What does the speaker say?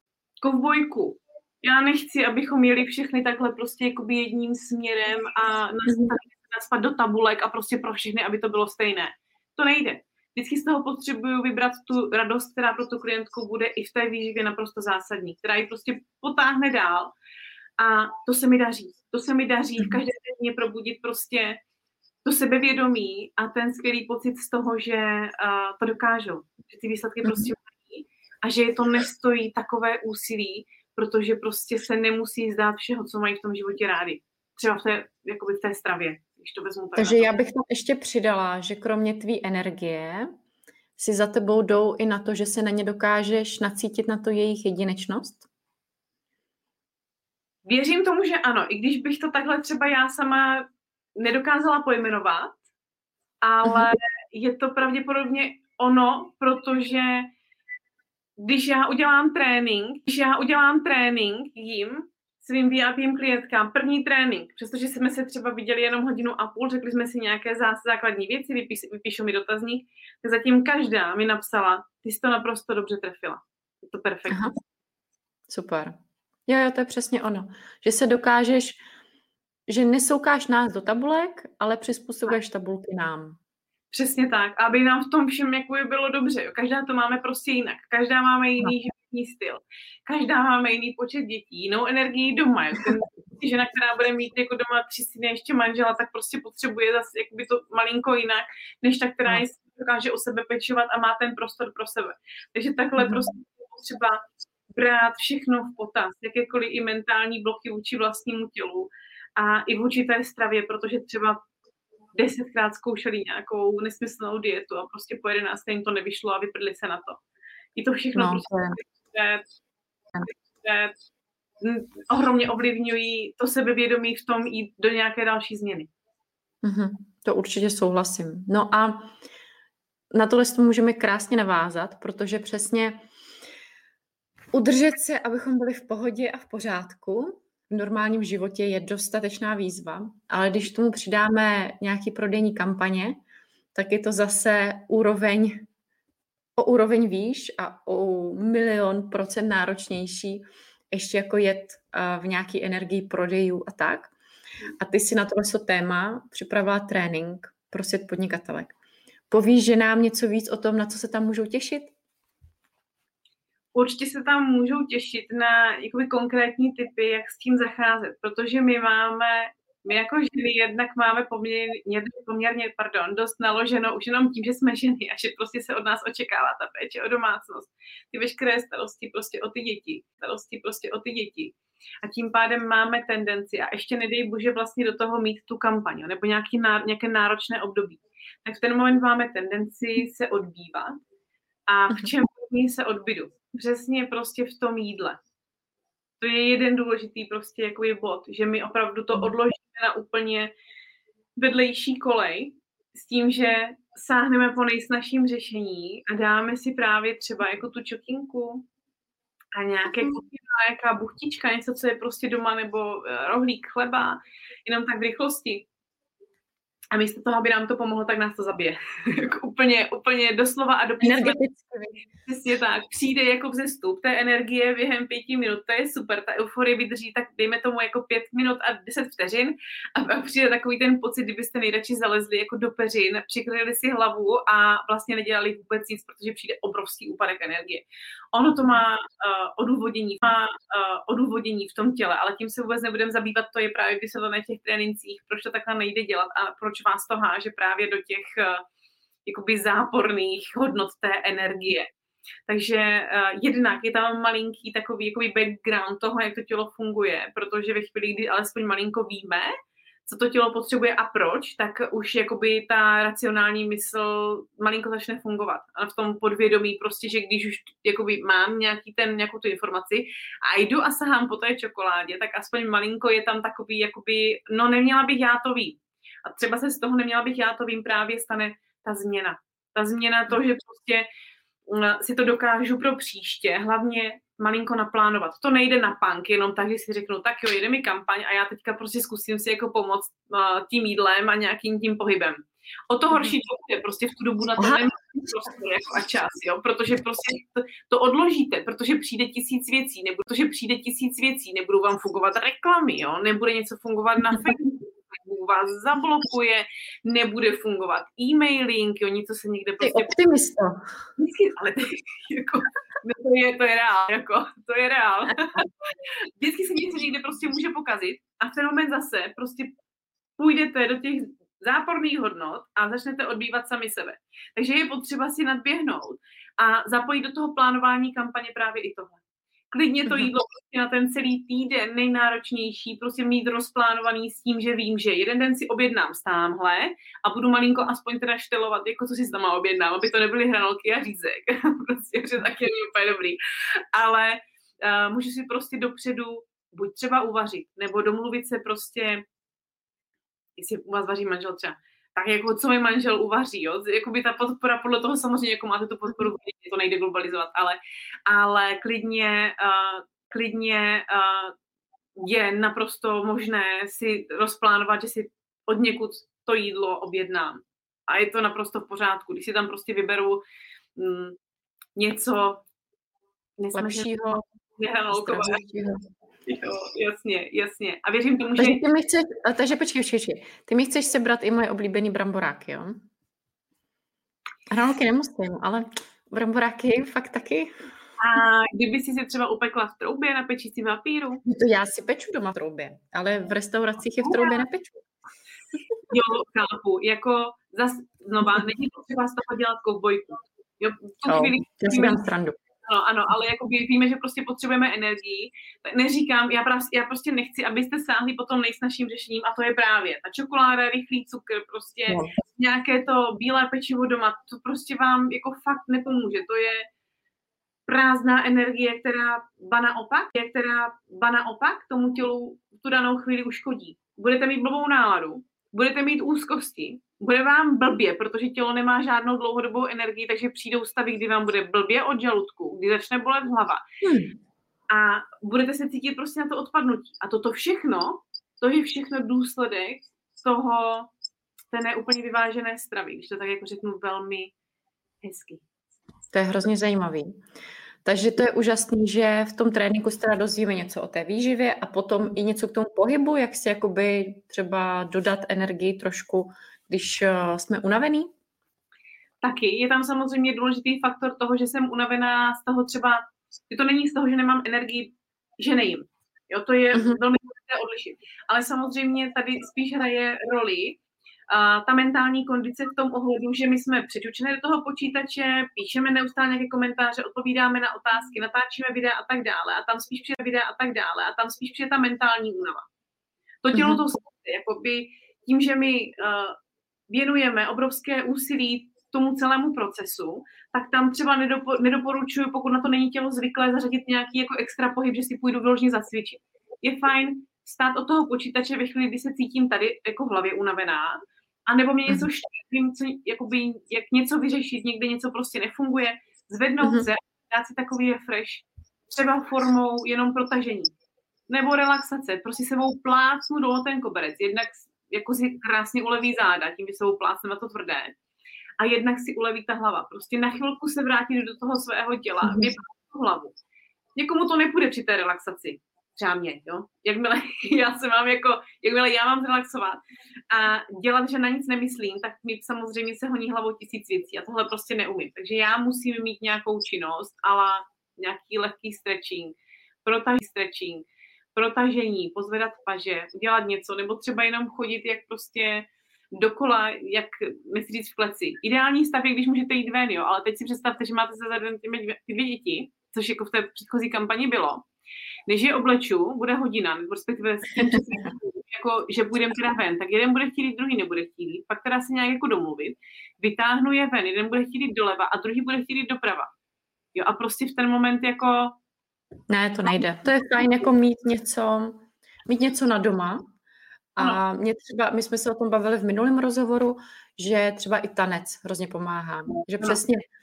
kovbojku, já nechci, abychom jeli všechny takhle prostě jakoby jedním směrem a mhm. naspat do tabulek a prostě pro všechny, aby to bylo stejné. To nejde. Vždycky z toho potřebuju vybrat tu radost, která pro tu klientku bude i v té výživě naprosto zásadní, která ji prostě potáhne dál. A to se mi daří. To se mi daří v mhm. každé dně probudit prostě to sebevědomí a ten skvělý pocit z toho, že uh, to dokážou, že ty výsledky mhm. prostě mají a že to nestojí takové úsilí, protože prostě se nemusí zdát všeho, co mají v tom životě rádi. Třeba v té, jakoby v té stravě, když to vezmu. Takže já bych tam ještě přidala, že kromě tvý energie si za tebou jdou i na to, že se na ně dokážeš nacítit na to jejich jedinečnost? Věřím tomu, že ano, i když bych to takhle třeba já sama nedokázala pojmenovat, ale uh-huh. je to pravděpodobně ono, protože když já udělám trénink, když já udělám trénink jim, svým VIP klientkám, první trénink, přestože jsme se třeba viděli jenom hodinu a půl, řekli jsme si nějaké základní věci, vypíš, vypíšu mi dotazník, tak zatím každá mi napsala, ty jsi to naprosto dobře trefila. Je to perfektní. Super. Jo, jo, to je přesně ono. Že se dokážeš, že nesoukáš nás do tabulek, ale přizpůsobuješ tabulky nám. Přesně tak, aby nám v tom všem jako bylo dobře. Jo. Každá to máme prostě jinak. Každá máme jiný no. životní styl. Každá máme jiný počet dětí, jinou energii doma. Jo. Ten, žena, která bude mít jako doma tři syny ještě manžela, tak prostě potřebuje zase jakoby to malinko jinak, než ta, která no. je dokáže o sebe pečovat a má ten prostor pro sebe. Takže takhle mm. prostě potřeba brát všechno v potaz, jakékoliv i mentální bloky vůči vlastnímu tělu a i vůči té stravě, protože třeba desetkrát zkoušeli nějakou nesmyslnou dietu a prostě po jedenácté jim to nevyšlo a vyprdli se na to. I to všechno no, prostě je... je, ohromně ovlivňují to sebevědomí v tom jít do nějaké další změny. Mm-hmm, to určitě souhlasím. No a na tohle můžeme krásně navázat, protože přesně udržet se, abychom byli v pohodě a v pořádku, v normálním životě je dostatečná výzva, ale když tomu přidáme nějaký prodejní kampaně, tak je to zase úroveň o úroveň výš a o milion procent náročnější ještě jako jet v nějaký energii prodejů a tak. A ty si na tohle téma připravila trénink pro svět podnikatelek. Povíš, že nám něco víc o tom, na co se tam můžou těšit? Určitě se tam můžou těšit na jakoby, konkrétní typy, jak s tím zacházet, protože my máme, my jako ženy jednak máme poměrně, poměrně pardon, dost naloženo už jenom tím, že jsme ženy a že prostě se od nás očekává ta péče o domácnost, ty veškeré starosti prostě o ty děti, starosti prostě o ty děti. A tím pádem máme tendenci, a ještě nedej bože vlastně do toho mít tu kampaň, nebo nějaký, nějaké náročné období. Tak v ten moment máme tendenci se odbývat. A v mhm. čem se odbydu? Přesně prostě v tom jídle. To je jeden důležitý prostě jakoby bod, že my opravdu to hmm. odložíme na úplně vedlejší kolej s tím, že sáhneme po nejsnažším řešení a dáme si právě třeba jako tu čokinku a nějaké hmm. kuchyna, jaká buchtička, něco, co je prostě doma, nebo eh, rohlík chleba, jenom tak v rychlosti. A místo toho, aby nám to pomohlo, tak nás to zabije. Jako úplně, úplně doslova a do Přesně tak. Přijde jako vzestup té energie během pěti minut, to je super, ta euforie vydrží tak dejme tomu jako pět minut a deset vteřin a, a přijde takový ten pocit, kdybyste nejradši zalezli jako do peřin, přikryli si hlavu a vlastně nedělali vůbec nic, protože přijde obrovský úpadek energie. Ono to má uh, odůvodnění, má uh, odůvodnění v tom těle, ale tím se vůbec nebudeme zabývat, to je právě vysvětlené v těch trénincích, proč to takhle nejde dělat a proč vás to háže právě do těch uh, jakoby záporných hodnot té energie. Takže uh, jednak je tam malinký takový jakoby background toho, jak to tělo funguje, protože ve chvíli, kdy alespoň malinko víme, co to tělo potřebuje a proč, tak už jakoby ta racionální mysl malinko začne fungovat. A v tom podvědomí prostě, že když už jakoby mám nějaký ten, nějakou tu informaci a jdu a sahám po té čokoládě, tak aspoň malinko je tam takový, jakoby, no neměla bych já to vím. A třeba se z toho neměla bych já to vím, právě stane ta změna. Ta změna to, že prostě mm, si to dokážu pro příště, hlavně malinko naplánovat. To nejde na punk, jenom tak, že si řeknu, tak jo, jede mi kampaň a já teďka prostě zkusím si jako pomoct uh, tím jídlem a nějakým tím pohybem. O to horší to je prostě v tu dobu na to prostor jako a čas, jo? protože prostě to, to, odložíte, protože přijde tisíc věcí, nebo protože přijde tisíc věcí, nebudou vám fungovat reklamy, jo? nebude něco fungovat na Facebooku, vás zablokuje, nebude fungovat e-mailing, jo, něco se někde prostě... Ty optimista. Ale to, jako, to, je, to je reál, jako, to je reál. Vždycky se něco někde prostě může pokazit a v ten moment zase prostě půjdete do těch záporných hodnot a začnete odbývat sami sebe. Takže je potřeba si nadběhnout a zapojit do toho plánování kampaně právě i tohle. Klidně to mhm. jídlo prostě na ten celý týden nejnáročnější, prostě mít rozplánovaný s tím, že vím, že jeden den si objednám stámhle a budu malinko aspoň teda štelovat, jako co si tam objednám, aby to nebyly hranolky a řízek, prostě, že tak je úplně dobrý. Ale uh, můžu si prostě dopředu buď třeba uvařit, nebo domluvit se prostě, jestli u vás vaří manžel třeba, tak jako co mi manžel uvaří, jo? Jakoby ta podpora, podle toho samozřejmě, jako máte tu podporu, to nejde globalizovat, ale, ale klidně, uh, klidně uh, je naprosto možné si rozplánovat, že si od někud to jídlo objednám. A je to naprosto v pořádku. Když si tam prostě vyberu mm, něco lepšího, Jo, jasně, jasně. A věřím tomu, takže že... Ty mi chceš, takže počkej, počkej, počkej. Ty mi chceš sebrat i moje oblíbený bramboráky, jo? Hranolky nemusím, ale bramboráky fakt taky. A kdyby si si třeba upekla v troubě na pečící papíru? No to já si peču doma v troubě, ale v restauracích je v troubě nepeču. Jo, chápu. Jako zas, znova, není potřeba z toho dělat kovbojku. Jo, v tu oh, chvíli, já si dám srandu. Ano, ano, ale jako víme, že prostě potřebujeme energii. Neříkám, já, prav, já prostě nechci, abyste sáhli po tom nejsnažším řešením a to je právě ta čokoláda, rychlý cukr, prostě no. nějaké to bílé pečivo doma, to prostě vám jako fakt nepomůže. To je prázdná energie, která ba naopak, která ba naopak tomu tělu v tu danou chvíli uškodí. Budete mít blbou náladu, budete mít úzkosti, bude vám blbě, protože tělo nemá žádnou dlouhodobou energii, takže přijdou stavy, kdy vám bude blbě od žaludku, kdy začne bolet hlava. Hmm. A budete se cítit prostě na to odpadnutí. A toto všechno, to je všechno důsledek toho, té neúplně vyvážené stravy, když to tak jako řeknu velmi hezky. To je hrozně zajímavý. Takže to je úžasný, že v tom tréninku se teda dozvíme něco o té výživě a potom i něco k tomu pohybu, jak si jakoby třeba dodat energii trošku když uh, jsme unavený? Taky. Je tam samozřejmě důležitý faktor toho, že jsem unavená z toho třeba, že to není z toho, že nemám energii, že nejím. Jo, to je uh-huh. velmi důležité odlišit. Ale samozřejmě tady spíš hraje roli a ta mentální kondice v tom ohledu, že my jsme přeťučené do toho počítače, píšeme neustále nějaké komentáře, odpovídáme na otázky, natáčíme videa a tak dále, a tam spíš přijde videa a tak dále, a tam spíš přijde ta mentální únava. To tělo uh-huh. to jakoby tím, že my uh, věnujeme obrovské úsilí tomu celému procesu, tak tam třeba nedopo, nedoporučuju, pokud na to není tělo zvyklé, zařadit nějaký jako extra pohyb, že si půjdu vyloženě zacvičit. Je fajn stát od toho počítače ve chvíli, kdy se cítím tady jako v hlavě unavená, a nebo mě něco mhm. štěpím, co, jakoby, jak něco vyřešit, někde něco prostě nefunguje, zvednout mm-hmm. se, dát si takový refresh, třeba formou jenom protažení. Nebo relaxace, prostě sebou plácnu do ten koberec. Jednak jako si krásně uleví záda, tím, že se plácnem na to tvrdé. A jednak si uleví ta hlava. Prostě na chvilku se vrátit do toho svého těla, mm-hmm. vypnout tu hlavu. Někomu to nepůjde při té relaxaci. Třeba mě, jo. Jakmile já se mám jako, jakmile já mám zrelaxovat a dělat, že na nic nemyslím, tak mi samozřejmě se honí hlavou tisíc věcí a tohle prostě neumím. Takže já musím mít nějakou činnost, ale nějaký lehký stretching, protaží stretching, protažení, pozvedat paže, udělat něco, nebo třeba jenom chodit jak prostě dokola, jak nechci říct v kleci. Ideální stav je, když můžete jít ven, jo, ale teď si představte, že máte se za den ty dvě děti, což jako v té předchozí kampani bylo. Než je obleču, bude hodina, nebo respektive jako, že půjdeme teda ven, tak jeden bude chtít druhý nebude chtít pak teda se nějak jako domluvit, vytáhnu je ven, jeden bude chtít doleva a druhý bude chtít doprava. Jo, a prostě v ten moment jako... Ne, to nejde. To je fajn jako mít něco, mít něco na doma, a mě třeba, my jsme se o tom bavili v minulém rozhovoru, že třeba i tanec hrozně pomáhá. Že přesně